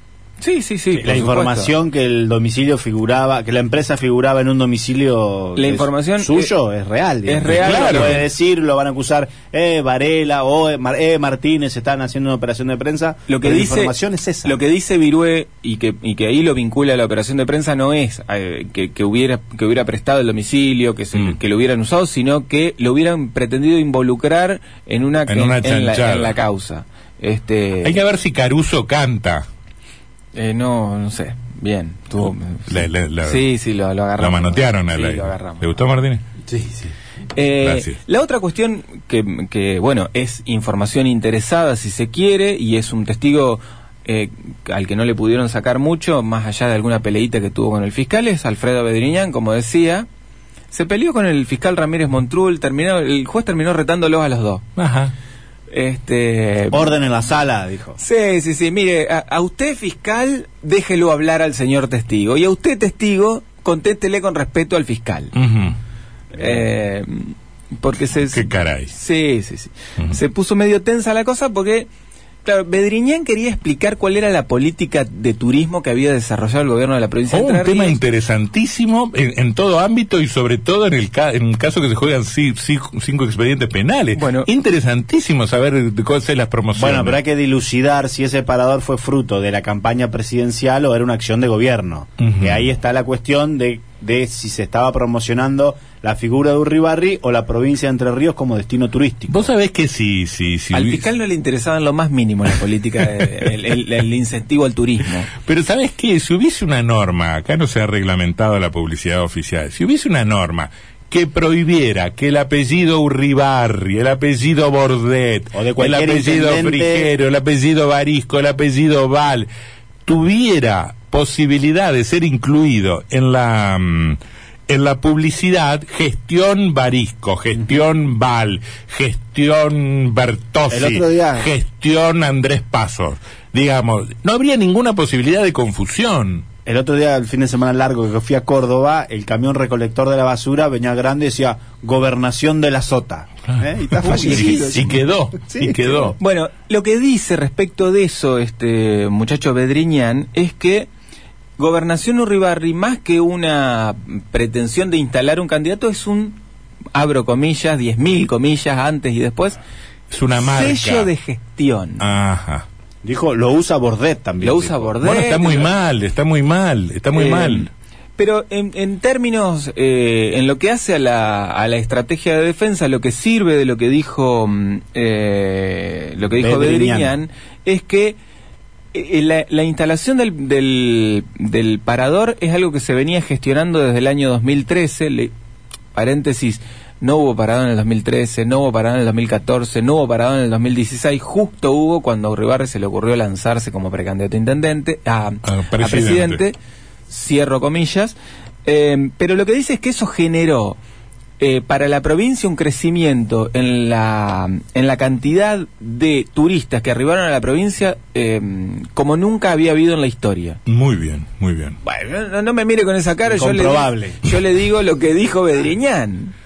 Sí, sí, sí. La información que el domicilio figuraba, que la empresa figuraba en un domicilio La es información eh, suyo es, real. digamos. real. Claro, Claro. puede decir, lo van a acusar, eh, Varela o eh, Mar- eh, Martínez están haciendo una operación de prensa. Lo que pero dice, la información es esa. Lo que dice Virué y que, y que ahí lo vincula a la operación de prensa no es eh, que, que hubiera que hubiera prestado el domicilio, que, se- Mm. que lo hubieran usado, sino que lo hubieran pretendido involucrar en una, En una la, chanchada. en la causa. Este, Hay que ver si Caruso canta. eh, no, no sé. Bien. tuvo- La- la- la- sí, sí, lo, lo agarramos. Lo manotearon al Sí, aire. lo agarramos. ¿Le gustó Martínez? Eh, Gracias. la otra cuestión que, que, bueno, es información interesada si se quiere y es un testigo eh, al que no le pudieron sacar mucho, más allá de alguna peleita que tuvo con el fiscal, es Alfredo Bedriñán, como decía. Se peleó con el fiscal Ramírez Montrul, terminó, el juez terminó retándolos a los dos. Ajá. Este, Orden en la sala, dijo. Sí, sí, sí. Mire, a, a usted, fiscal, déjelo hablar al señor testigo. Y a usted, testigo, contéstele con respeto al fiscal. Ujú. Eh, porque se... Qué caray. Sí, sí, sí. Ujú. Se puso medio tensa la cosa porque, Claro, Bedriñán quería explicar cuál era la política de turismo que había desarrollado el gobierno de la provincia Oh, de Entre un tema Ríos. interesantísimo en, en todo ámbito y sobre todo en el ca- en un caso que se juegan ci- ci- cinco expedientes penales. Bueno. interesantísimo saber de cuáles son las promociones. Bueno, pero hay que dilucidar si ese parador fue fruto de la campaña presidencial o era una acción de gobierno. Ujú. Que ahí está la cuestión de, de si se estaba promocionando la figura de Urribarri o la provincia de Entre Ríos como destino turístico. Vos sabés que si si si Al hubi- fiscal no le interesaba en lo más mínimo la política, de- el, el- el incentivo al turismo. Pero ¿sabes qué? Si hubiese una norma, acá no se ha reglamentado la publicidad oficial, si hubiese una norma que prohibiera que el apellido Urribarri, el apellido Bordet, O de el cualquier apellido intendente. Frigero, el apellido Barisco, el apellido Val, tuviera posibilidad de ser incluido en la... mm, en la publicidad, gestión Barisco, gestión Val, gestión Bertossi, El otro día- gestión Andrés Pasos. Digamos, no habría ninguna posibilidad de confusión. El otro día, el fin de semana largo que fui a Córdoba, el camión recolector de la basura venía grande y decía Gobernación de la Sota. ¿Eh? Y está Uy, facilito. y, y quedó, y quedó. Bueno, lo que dice respecto de eso este muchacho Bedriñán es que Gobernación Urribarri, más que una pretensión de instalar un candidato, es un, abro comillas, 10.000 comillas antes y después, Es una marca. sello de gestión. Ajá. Dijo, lo usa Bordet también. Lo dijo. usa Bordet. Bueno, está muy mal, está muy mal, está muy Eh, mal. Pero en, en términos, eh, en lo que hace a la, a la estrategia de defensa, lo que sirve de lo que dijo mm, eh, lo que dijo Bedriñán. Bedriñán es que eh, la, la instalación del, del, del parador es algo que se venía gestionando desde el año 2013. Le- paréntesis, no hubo parado en el 2013, no hubo parado en el 2014, no hubo parado en el 2016. Justo hubo cuando a Uribarri se le ocurrió lanzarse como precandidato a intendente, a, A a Ah, presidente, presidente. cierro comillas. Eh, pero lo que dice es que eso generó eh, para la provincia un crecimiento en la, en la cantidad de turistas que arribaron a la provincia eh, como nunca había habido en la historia. Muy bien, muy bien. Bueno, no, no me mire con esa cara, yo le, Incomprobable. yo le digo lo que dijo Bedriñán.